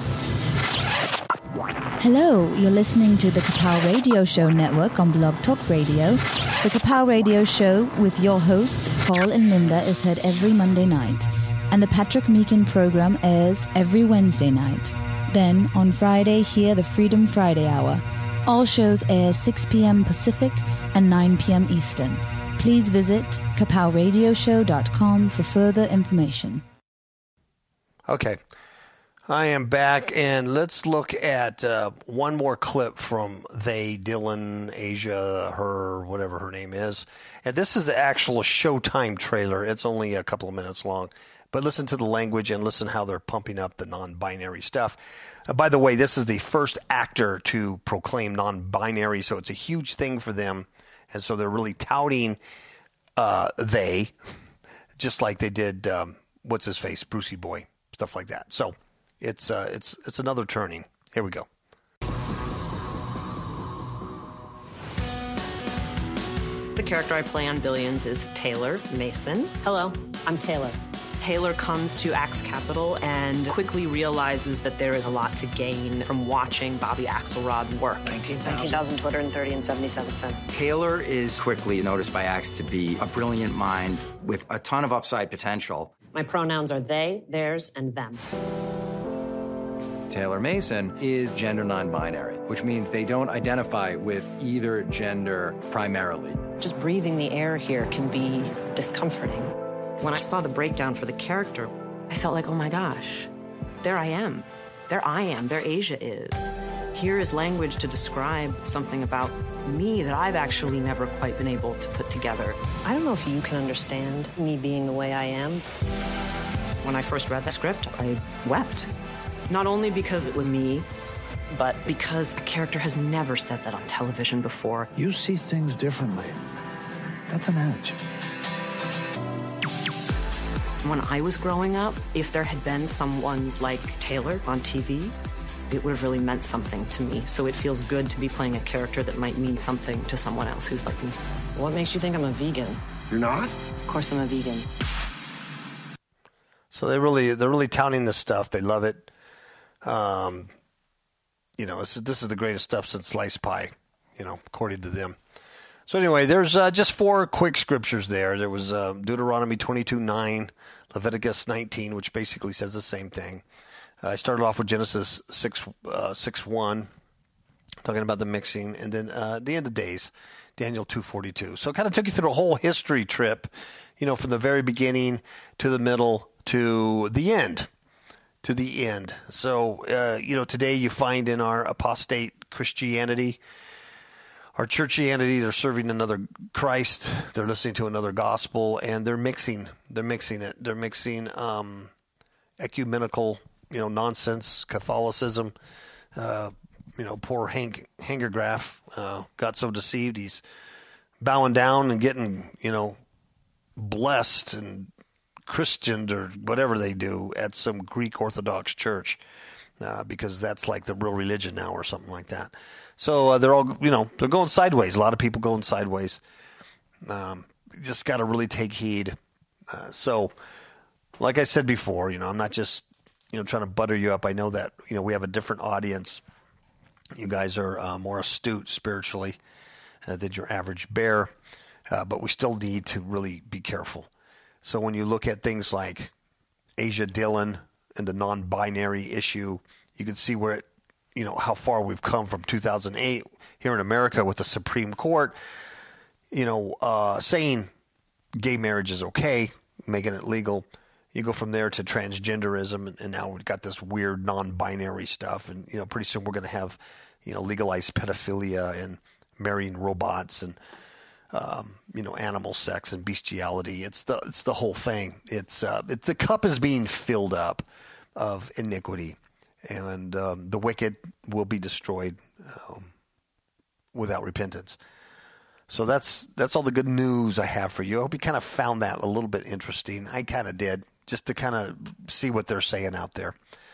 Hello, you're listening to the Kapow Radio Show Network on Blog Talk Radio. The Kapow Radio Show with your hosts, Paul and Linda, is heard every Monday night, and the Patrick Meekin program airs every Wednesday night. Then, on Friday, hear the Freedom Friday Hour. All shows air 6 p.m. Pacific and 9 p.m. Eastern. Please visit kapowradioshow.com for further information. Okay. I am back, and let's look at uh, one more clip from they, Dillon, Asia, her, whatever her name is. And this is the actual Showtime trailer. It's only a couple of minutes long. But listen to the language and listen how they're pumping up the non binary stuff. Uh, by the way, this is the first actor to proclaim non binary, so it's a huge thing for them. And so they're really touting uh, they, just like they did, um, what's his face, Brucey Boy, stuff like that. So it's uh, it's it's another turning. Here we go. The character I play on Billions is Taylor Mason. Hello, I'm Taylor. Taylor comes to Axe Capital and quickly realizes that there is a lot to gain from watching Bobby Axelrod work. 19,000 Twitter and 30 and 77 cents. Taylor is quickly noticed by Axe to be a brilliant mind with a ton of upside potential. My pronouns are they, theirs, and them. Taylor Mason is gender non binary, which means they don't identify with either gender primarily. Just breathing the air here can be discomforting. When I saw the breakdown for the character, I felt like, oh my gosh, there I am. There I am. There Asia is. Here is language to describe something about me that I've actually never quite been able to put together. I don't know if you can understand me being the way I am. When I first read the script, I wept. Not only because it was me, but because a character has never said that on television before. You see things differently. That's an edge. When I was growing up, if there had been someone like Taylor on TV, it would have really meant something to me. So it feels good to be playing a character that might mean something to someone else who's like me. What makes you think I'm a vegan? You're not? Of course I'm a vegan. So they really they're really touting this stuff. They love it. Um, you know, this is, this is the greatest stuff since sliced pie. You know, according to them. So anyway, there's uh, just four quick scriptures there. There was uh, Deuteronomy 22 9, Leviticus 19, which basically says the same thing. Uh, I started off with Genesis 6, uh, 6 1, talking about the mixing, and then uh, the end of days, Daniel 2.42. So it kind of took you through a whole history trip, you know, from the very beginning to the middle to the end. To the end. So, uh, you know, today you find in our apostate Christianity, our churchianity, they're serving another Christ, they're listening to another gospel, and they're mixing. They're mixing it. They're mixing um, ecumenical, you know, nonsense, Catholicism. Uh, you know, poor Hank Hanegraaff uh, got so deceived he's bowing down and getting, you know, blessed and Christianed or whatever they do at some Greek Orthodox church. Uh, because that's like the real religion now, or something like that. So uh, they're all, you know, they're going sideways. A lot of people going sideways. Um, just got to really take heed. Uh, so, like I said before, you know, I'm not just, you know, trying to butter you up. I know that, you know, we have a different audience. You guys are uh, more astute spiritually uh, than your average bear, uh, but we still need to really be careful. So when you look at things like Asia Dillon and the non-binary issue, you can see where it, you know, how far we've come from 2008 here in America with the Supreme Court, you know, uh, saying gay marriage is okay, making it legal. You go from there to transgenderism, and, and now we've got this weird non-binary stuff, and you know, pretty soon we're going to have, you know, legalized pedophilia and marrying robots and um, you know, animal sex and bestiality. It's the it's the whole thing. It's uh, the cup is being filled up of iniquity, and um, the wicked will be destroyed um, without repentance. So that's that's all the good news I have for you. I hope you kind of found that a little bit interesting. I kind of did, just to kind of see what they're saying out there.